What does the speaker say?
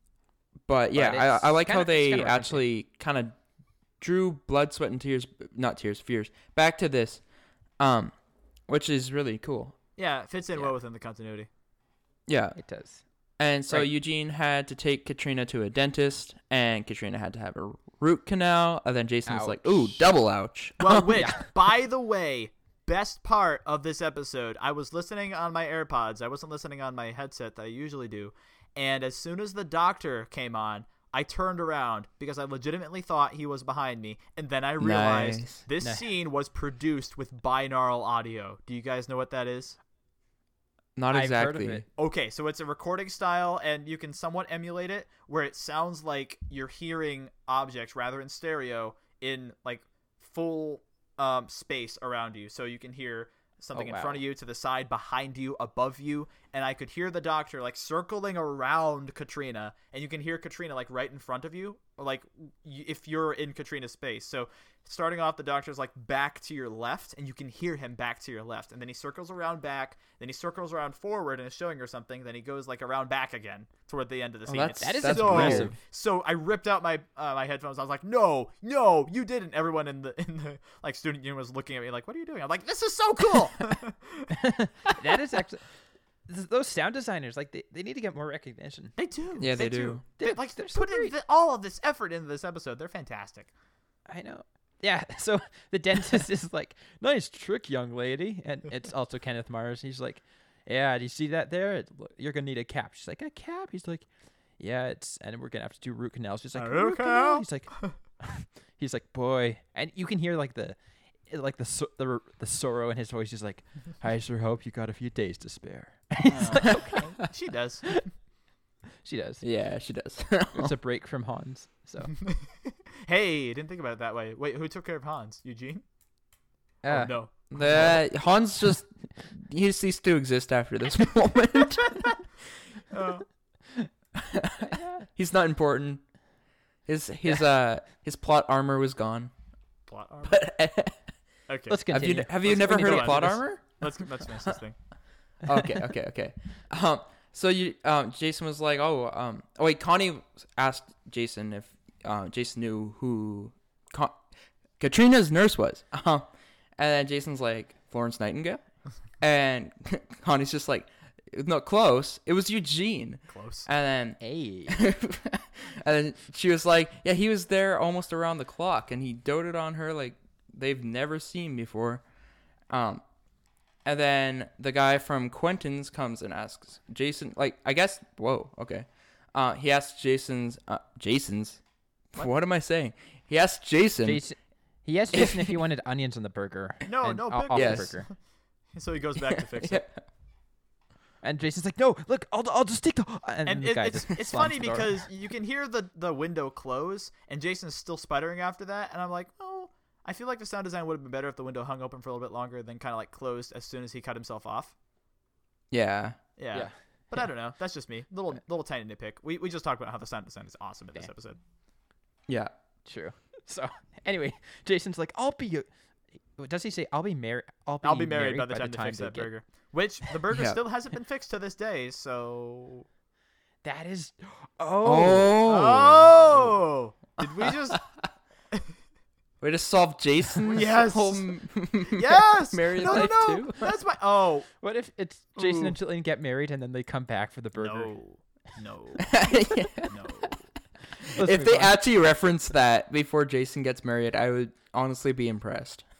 but yeah, But it's I, I like kinda- how it's they kinda referencing. actually kind of drew blood, sweat, and tears, not tears, fears, back to this, um, which is really cool. yeah. It fits in yeah. well within the continuity. Yeah. It does. And so Right. Eugene had to take Katrina to a dentist, and Katrina had to have a root canal. And then Jason was like, "Ooh, Ouch. double ouch." Well, which, by the way, best part of this episode, I was listening on my AirPods. I wasn't listening on my headset that I usually do. And as soon as the doctor came on, I turned around because I legitimately thought he was behind me. And then I realized Nice. this Nice. scene was produced with binaural audio. Do you guys know what that is? Not I've heard of exactly. it. Okay, so it's a recording style, and you can somewhat emulate it, where it sounds like you're hearing objects rather in stereo in like full um, space around you. So you can hear something Oh, in wow. front of you, to the side, behind you, above you, and I could hear the doctor like circling around Katrina, and you can hear Katrina like right in front of you, or, like y- if you're in Katrina's space. So starting off, the doctor's like back to your left, and you can hear him back to your left, and then he circles around back, then he circles around forward and is showing her something, then he goes like around back again toward the end of the scene. that's- It's That is That's so, impressive. So I ripped out my uh, my headphones. I was like, "No, no, you didn't!" Everyone in the in the like student union was looking at me like, "What are you doing?" I'm like, "This is so cool." that is actually th- those sound designers like they, they need to get more recognition. They do. Yeah, they do. They, They're- like they're so put in great. the, all of this effort into this episode. They're fantastic. I know. Yeah, so the dentist is like, "Nice trick, young lady," and it's also Kenneth Mars. He's like, "Yeah, do you see that there? It, lo- you're gonna need a cap." She's like, "A cap?" He's like, "Yeah, it's and we're gonna have to do root canals." She's like, A root root, canal?" canal? He's like, "He's like, boy," and you can hear like the eh, like the so- the r- the sorrow in his voice. He's like, "I sure hope you got a few days to spare." It's like, she does. she does. Yeah, she does. It's a break from Hans. So Hey, didn't think about it that way. Wait, who took care of Hans? Eugene? uh, oh, no. The- Hans just he ceased to exist after this moment. Oh. He's not important. His his uh his plot armor was gone. plot armor. Okay. let's Let's have continue. you have you Let's- never we need heard to of go on plot to this. armor? let's let's finish this thing. okay, okay, okay. Um, so you, um, Jason was like, oh, um, oh wait, Connie asked Jason if um, Jason knew who Con- Katrina's nurse was. Um, and then Jason's like, Florence Nightingale, and Connie's just like, not close. It was Eugene. Close. And hey, then, and then she was like, yeah, he was there almost around the clock, and he doted on her like they've never seen before. Um, and then the guy from Quentin's comes and asks Jason, like, I guess, whoa, okay. Uh, he asks Jason's, uh, Jason's, what? am I saying? He asks Jason, Jason, he asked Jason if he wanted onions on the burger. No, and no, o- big- off the Yes. burger. So he goes back to fix it. And Jason's like, no, look, I'll, I'll just take the. And, And the it, guy it's just it's slams funny the door. because you can hear the the window close, and Jason's still sputtering after that, and I'm like, oh, I feel like the sound design would have been better if the window hung open for a little bit longer, then kind of like closed as soon as he cut himself off. yeah, Yeah. Yeah. Uh, But I don't know. That's just me. Little little tiny nitpick. We, we just talked about how the sound design is awesome in this Yeah. episode. yeah, True. So anyway, Jason's like, I'll be. a- what Does he say I'll be married? I'll be, I'll be married by the time, they fix they that get-" burger, which the burger Yeah. still hasn't been fixed to this day. So That is. Oh, oh, did we just we just solved Jason's Yes. whole m- yes? married no, no, life no. too. That's my oh What if it's Jason and Jillian get married and then they come back for the burger? no, no, no. Let's If move they on. actually reference that before Jason gets married, I would honestly be impressed.